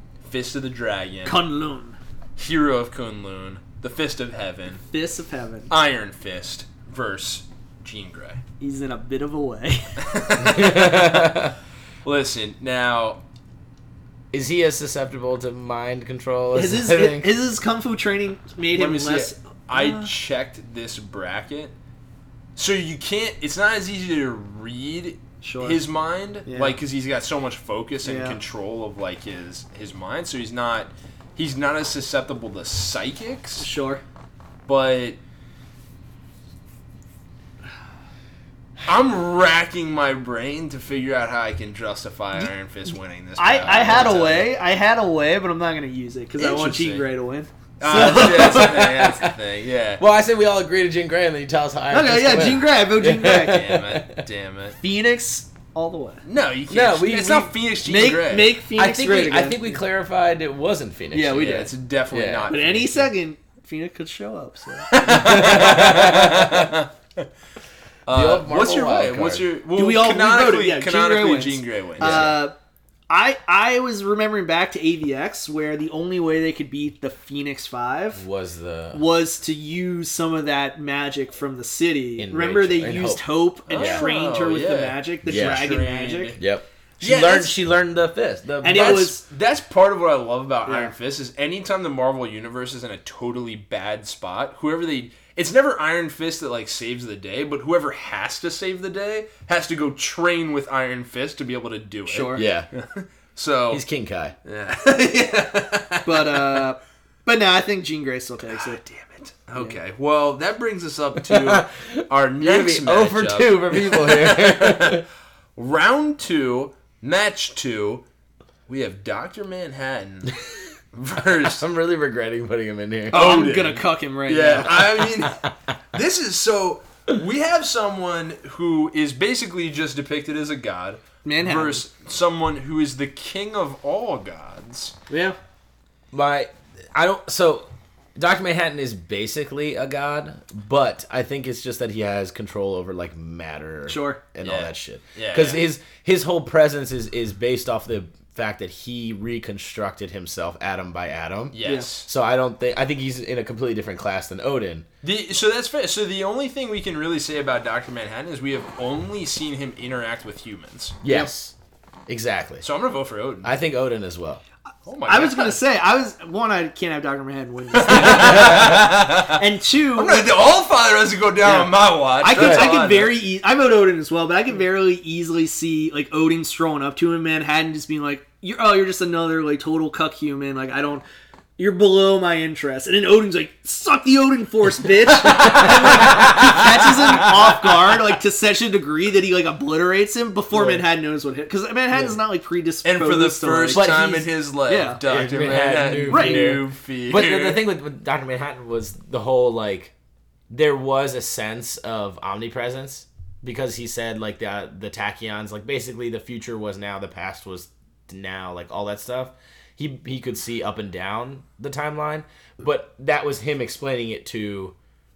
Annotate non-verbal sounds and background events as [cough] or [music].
Fist of the Dragon, Kunlun, Hero of Kunlun, the Fist of Heaven, fist of heaven. Iron Fist, versus Jean Grey. He's in a bit of a way. Listen, now [laughs] is he as susceptible to mind control Has as his, I think? has his kung fu training made let him me see. less? it. I uh, checked this bracket, so you can't. It's not as easy to read Sure. his mind, like Yeah. like because he's got so much focus and Yeah. control of like his his mind. So he's not he's not as susceptible to psychics, sure. but. I'm racking my brain to figure out how I can justify Iron Fist winning this. I, battle, I had Uh, I'll a tell you. way. I had a way, but I'm not gonna use it because I want Interesting. Jean Grey to win. Ah, that's, that's the thing. That's the thing. [laughs] Yeah. well, I said we all agree to Jean Grey, and then you tell us how. Iron Okay, Fist yeah, wins. Jean Grey. I vote Jean [laughs] Grey. Damn it! Damn it! Phoenix all the way. No, you No, can't. we- it's we- not Phoenix Jean Make Grey. make Phoenix I think great we, again. I think we clarified it wasn't Phoenix. Yeah, we yeah, did. it's definitely Yeah. not. but any second, Phoenix could show up. So [laughs] [laughs] Uh, old what's Marvel your wild way? What's card. your? Well, Do we all- we canonically, voted, yeah, Jean Grey canonically wins. Jean Grey wins. uh, I I was remembering back to AVX where the only way they could beat the Phoenix Five was the was to use some of that magic from the city. In Remember Rachel- they in used Hope. Hope, and Oh, trained her with the yeah. magic, the Yeah. dragon Trained. magic. yep. She Yeah, learned. that's- She learned the fist. The And it that's, was- that's part of what I love about Yeah. Iron Fist is anytime the Marvel universe is in a totally bad spot, whoever they it's never Iron Fist that like saves the day, but whoever has to save the day has to go train with Iron Fist to be able to do it. Sure. [laughs] yeah. So He's King Kai. But uh, but no, I think Jean Grey still takes it. damn it. Okay. Well, that brings us up [laughs] to our next matchup. Over two for people here. round two, match two. We have Doctor [laughs] Manhattan versus. [laughs] I'm really regretting putting him in here. I'm Odin. gonna cuck him right Yeah, now. I mean, this is so. We have someone who is basically just depicted as a god Manhattan. versus someone who is the king of all gods. Yeah. my I don't so Dr. Manhattan is basically a god, but I think it's just that he has control over like matter Sure. and Yeah. all that shit. Yeah, Cuz yeah. his his whole presence is is based off the fact that he reconstructed himself atom by atom. Yes. So I don't think I think he's in a completely different class than Odin. The, so that's fair. So the only thing we can really say about Doctor Manhattan is we have only seen him interact with humans. Yes. Exactly. So I'm gonna vote for Odin. I think Odin as well. oh my I was God. [laughs] gonna say I was one. I can't have Doctor Manhattan win this, thing. and two, No, the All Father doesn't go down on my watch. I could That's I all know. could very e- I vote Odin as well, but I could very easily see like Odin strolling up to him in Manhattan, just being like, "You're oh, you're just another like total cuck human. Like I don't." You're below my interest, and then Odin's like, "Suck the Odin [laughs] force, bitch!" and, like, he catches him off guard, like to such a degree that he like obliterates him before Manhattan knows what hit. Because Manhattan's not like predisposed. And for the to, like- first But time in he's- his life, yeah. Doctor Yeah, Manhattan, new right? fear. New fear. But the, the thing with, with Dr. Manhattan was the whole like there was a sense of omnipresence because he said like the the tachyons like basically the future was now the past was now like all that stuff. He he could see up and down the timeline, but that was him explaining it to